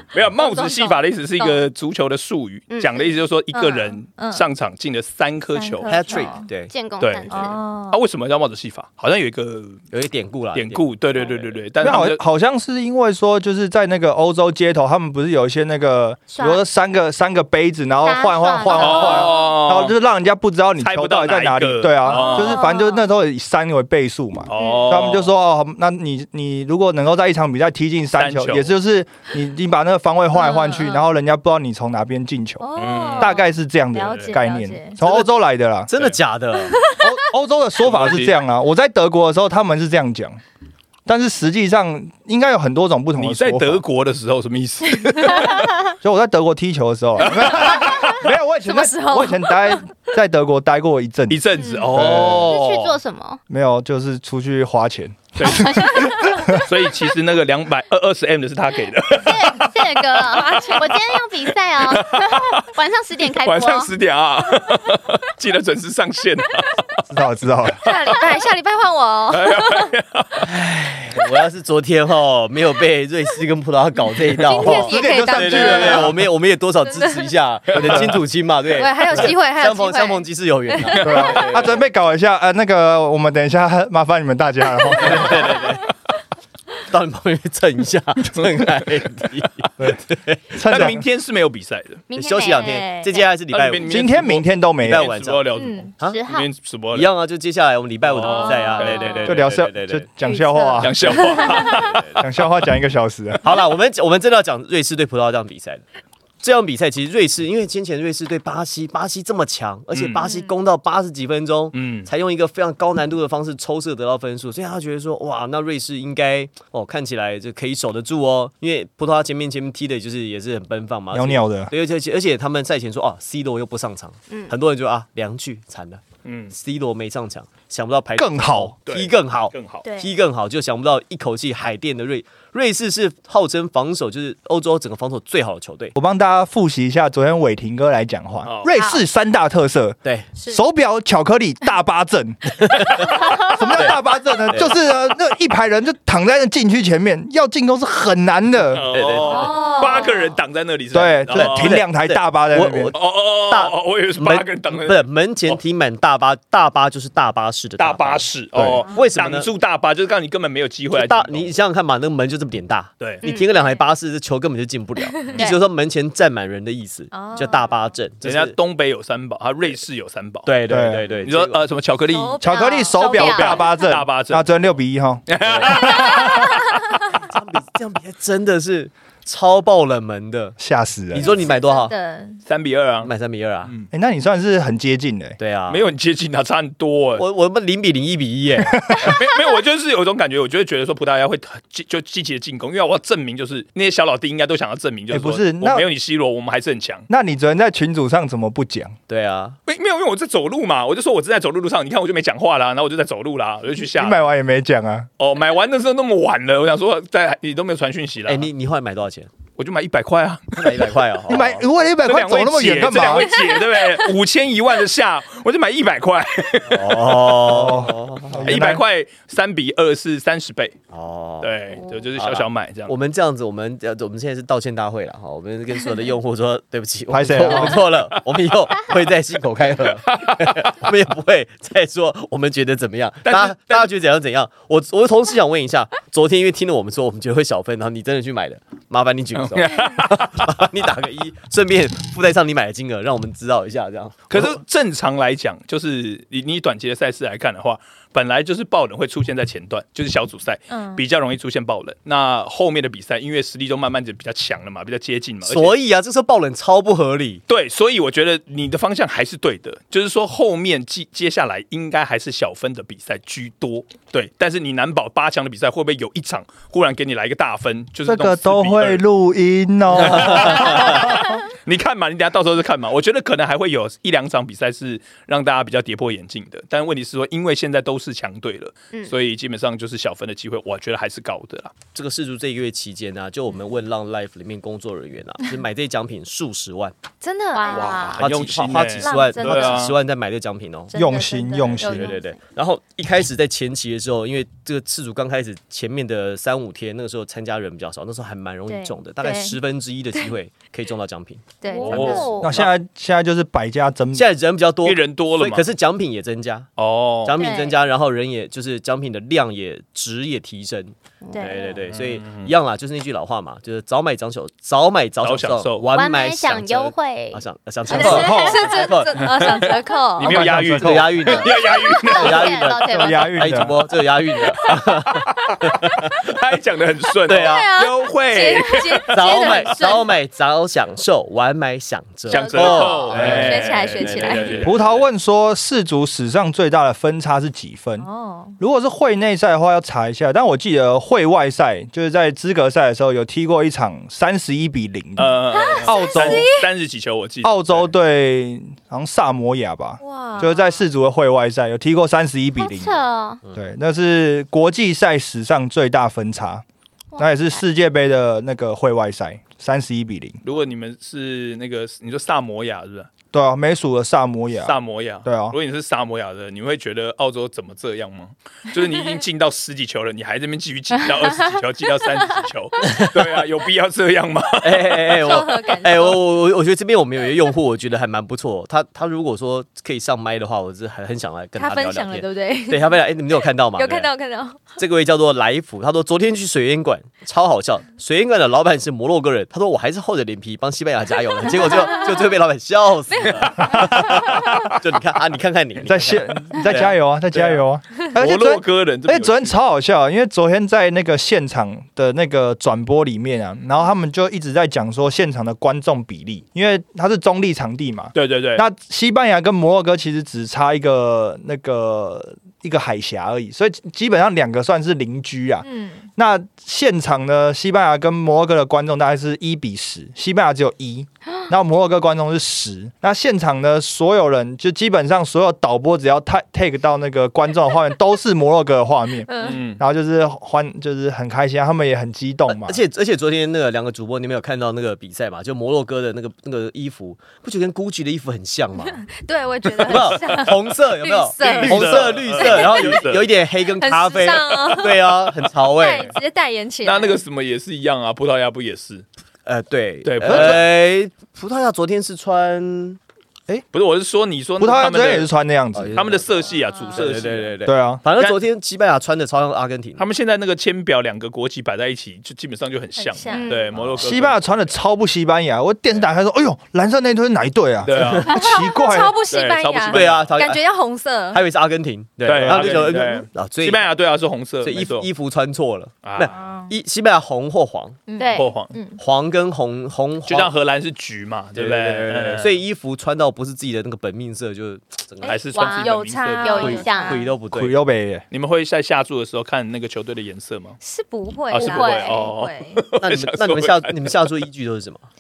没有帽子戏法的意思是一个足球的术语，嗯讲的意思就是说一个人嗯嗯上场进了三颗球三颗 hat 啊 trick，对，建功对三次。哦啊，，为什么叫帽子戏法？好像有一个有一个典故啦，典。故，对对对对对，但是那他好们就好像是因为说，就是在那个欧洲街头，他们不是有一些那个，比刷如说三个三个杯子，然后大家换换刷换换换，然后哦就是让人家不知道你猜不球到到底在哪哪一个里。对啊哦，就是反正就是那时候以三为倍数嘛。哦他们就说哦，那你你如果能够在一场比赛踢进三三球，球也就是你你把那个方位换来换去，嗯嗯然后人家不知道你从哪边进球，哦嗯大概是这样的了解概了解念，从欧洲来的啦。真的假的？ 欧欧洲的说法是这样啊，我在德国的时候他们是这样讲，但是实际上应该有很多种不同的你说在法。德国的时候什么意思？所以我在德国踢球的时候啊， 没有，我以前在什么时候我以前待在德国待过一阵 一子，阵子嗯哦，是去做什么？没有，就是出去花钱。对，所以其实那个两百二二十 M 的是他给的，谢谢谢谢哥了，我今天要比赛啊， 晚上十点开播晚。上十点啊， 记得准时上线啊。知道了，知道了。 下礼哎拜下礼拜换我哎哦，我要是昨天哈没有被瑞士跟葡萄牙搞这一道今天哈你，也可以当对对真对对，对 的，我们也我们也多少支持一下我的金土亲嘛，对对，，还有机会，还有相机会逢，相逢即是有缘啊。对啊，啊，准备搞一下，呃，那个我们等一下麻烦你们大家了齁。到你旁边去蹭一下，蹭海底。趁但着明天是没有比赛的，明 天哎休息两天，没这接下来是礼拜那五你们今天、明天都没礼拜有五，晚上要聊什么？嗯，啊十号明天什么一？样啊，就接下来我们礼拜五的比赛啊，哦对对对，就聊笑，对对就对对讲笑话啊讲，笑话， 讲笑话讲一个小时啊。好了，我们我们真的要讲瑞士对葡萄牙这场比赛了。这场比赛其实瑞士，因为先前瑞士对巴西，巴西这么强，而且巴西攻到八十几分钟，嗯，才用一个非常高难度的方式抽射得到分数，所以他觉得说，哇，那瑞士应该哦，看起来就可以守得住哦，因为葡萄牙前面前面踢的就是也是很奔放嘛，鸟鸟的，对，而且而且而且他们赛前说哦，C 罗又不上场，嗯很多人就啊凉剧惨了嗯， ，C 罗没上场，想不到排更好对踢更好，更好。对，踢更好，就想不到一口气海淀的瑞瑞士是号称防守就是欧洲整个防守最好的球队，我帮大家复习一下昨天伟霆哥来讲话好。瑞士三大特色：对是手表、巧克力、大巴阵。什么叫大巴阵呢？对就是呃那一排人就躺在那禁区前面，要进攻是很难 的。对对哦，哦八个人挡在那里是吧，对，然这后停两台大巴在那边我。哦哦大哦哦，我以为是八个人挡在不是门前停满大巴，大巴就是大巴士的大巴巴，士哦，为什么呢挡住大巴？就是告诉你根本没有机会来就进攻大你想想看嘛，那个门就这么点大，对你停个两台巴士，这球根本就进不了，意思就是说门前站满人的意思哦，叫大巴阵，就人是家东北有三宝，他瑞士有三宝。，对对对对，你说结果呃什么巧克力？手巧克力、手表、大巴阵。大巴阵那昨天六比一哈， 这样比这样比赛真的是超爆冷门的，吓死你人。说你买多少？的三比二啊，买三比二啊？哎，那你算是很接近的。对啊，没有很接近啊，差很多哎。我我们零比零一比一耶，没 没有，我就是有一种感觉，我就会觉得说葡萄牙会很积就积极的进攻，因为我要证明就是那些小老弟应该都想要证明，就是哎说不是那我没有你 C 罗，我们还是很强。那你昨天在群组上怎么不讲？对啊，没没有，因为我在走路嘛，我就说我正在走路路上，你看我就没讲话啦，然后我就在走路啦，我就去你下买完也没讲啊？哦，买完的时候那么晚了，我想说在你都没有传讯息啦，哎，你你后来买多少钱？我就买一百块啊，买一百块哦，你买哦如果一百块走那么远干这两嘛位？姐对不对？ 五千一万的下，我就买一百块，哦一百块三比二是三十倍，哦。对，就就是小小买这样我。们这样子，我们呃，我们现在是道歉大会了哈。我们跟所有的用户说对不 起，我拍们谁错啊我们错了，我们以后会再信口开河，我们也不会再说我们觉得怎么样。大但是家大家觉得怎样怎样？我我同时想问一下，昨天因为听了我们说我们觉得会小分，然后你真的去买的，麻烦你举个 手，麻烦你打个一，顺便附带上你买的金额，让我们知道一下这样。可是正常来讲，就是以你短期的赛事来看的话，本来就是爆冷会出现在前段，就是小组赛，嗯比较容易出现爆冷。那后面的比赛，因为实力都慢慢的比较强了嘛，比较接近嘛，而且所以啊，这时候爆冷超不合理。对，所以我觉得你的方向还是对的，就是说后面接接下来应该还是小分的比赛居多，对。但是你难保八强的比赛会不会有一场忽然给你来一个大分，就是这那种个都4比2会录音哦。你看嘛，你等下到时候就看嘛。我觉得可能还会有一两场比赛是让大家比较跌破眼镜的，但问题是说，因为现在都是强队了，嗯所以基本上就是小分的机会，我觉得还是高的啦。这个试出这一个月期间呢、啊就我们问浪 life 里面工作人员啊，就是买这些奖品数十万，真的啊哇哇，花很几用心花花欸几十万，真的花几十万在买这个奖品哦。真的用心真的用心有对对对心，然后一开始在前期的时候，因为这个次主刚开始前面的三五天，那个时候参加人比较少，那时候还蛮容易中的，大概对十分之一的机会可以中到奖品。对，哦真的哦那现在现在就是百家争鸣，现在人比较多，因为人多了所以嘛可是奖品也增加，哦，奖品增加，然后人也就是奖品的量也值也提升。对对对对，所以一样啦，就是那句老话嘛，就是早买早享受，早买早早享享受晚完买美享优优惠啊，，享享折 是扣， 这这这呃想折扣你，没有押韵，有押韵的，要押韵。有抱押歉韵的。抱歉，抱有歉押韵哎，主的。 播，这有押韵的，他也讲的很顺哦，对啊优接惠接 早接买的早买早享受，晚买享折讲折扣哦扣，哎哦学起来学起来葡萄问说，世足史上最大的分差是几分？哦，如果是会内赛的话，要查一下。但我记得会外赛就是在资格赛的时候有踢过一场三十一比零的，呃，啊澳洲三三十几球我记得，澳洲对好像萨摩亚吧，哇，就是在世足的会外赛有踢过三十一比好零，扯哦，对，那是国际赛史上最大分差，嗯哇那也是世界杯的那个会外赛三十一比零，如果你们是那个，你说萨摩亚是不是？对啊，美属的萨摩亚，萨摩亚。对啊如，果你是萨摩亚的，你会觉得澳洲怎么这样吗？ 就是你已经进到十几球了，你还这边继续进到二十几球，进到三十几 球，对啊，有必要这样吗？哎哎哎，综我合感受。哎、我我我我觉得这边我们有一个用户，我觉得还蛮不错。他他如果说可以上麦的话，我是很很想来跟他聊分聊享了，天。对不对？对他分享，哎、你们有看到吗？有看到看到，这个位叫做来福，他说昨天去水烟馆超好笑，水烟馆的老板是摩洛哥人，他说我还是厚着脸皮帮西班牙加油的，结果就就最后被老板笑死了。 就你看啊，你看看 你，你再看先你再加油啊，再加油啊！ 而摩且昨洛天，哥人这而且么有，昨天超好笑，啊因为昨天在那个现场的那个转播里面啊，然后他们就一直在讲说现场的观众比例，因为它是中立场地嘛。对对对，那西班牙跟摩洛哥其实只差一个那个一个海峡而已，所以基本上两个算是邻居啊。嗯，那现场的西班牙跟摩洛哥的观众大概是一比十，西班牙只有一，然后摩洛哥观众是十。那现场的所有人，就基本上所有导播只要 take take 到那个观众的画面，都是摩洛哥的画面，嗯，嗯，然后就是欢，就是很开心啊，他们也很激动嘛而。且而且昨天那个两个主播，你们有看到那个比赛吧？就摩洛哥的那个那个衣服，不觉得跟 GUCCI 的衣服很像 吗？对，我也觉得有很没有红色？有没有绿色红色、绿色，然后有绿色有一点黑跟咖很时啡，尚哦，对啊，很潮哎、代直接代言起来。那 那个什么也是一样啊，葡萄牙不也是？呃，对对葡萄哎，葡萄牙昨天是穿不是，我是说，你说葡萄牙他昨们天也是的穿那样子，哦他们的色系啊，主色对对系，对对对，对啊，反正昨天西班牙穿的超像阿根廷，他们现在那个签表两个国籍摆在一起，就基本上就很像很，像对，摩洛哥跟西班牙穿的超不西班牙。我电视打开说，哎呦，蓝色那队是哪一队啊？ 对啊，奇怪，超不西班对超不西牙，班对啊，感觉要红色还。以为是阿根廷，对，对然后就阿根廷觉得啊，所以西班牙对啊是红色，所以没衣服错衣服穿错了，啊，哦一西班牙红或黄，嗯对破黄，黄跟红红就像黄，荷兰是橘嘛，对对不对对？对对对，嗯所以衣服穿到不是自己的那个本命色，就整个还是算哎是一个哎有名色差的有对影响腿都不苦对。又北。你们会在下注的时候看那个球队的颜色吗？是不会啊啦，哎是不会哦 不会那你们那你们下你们下注依据都是 什么？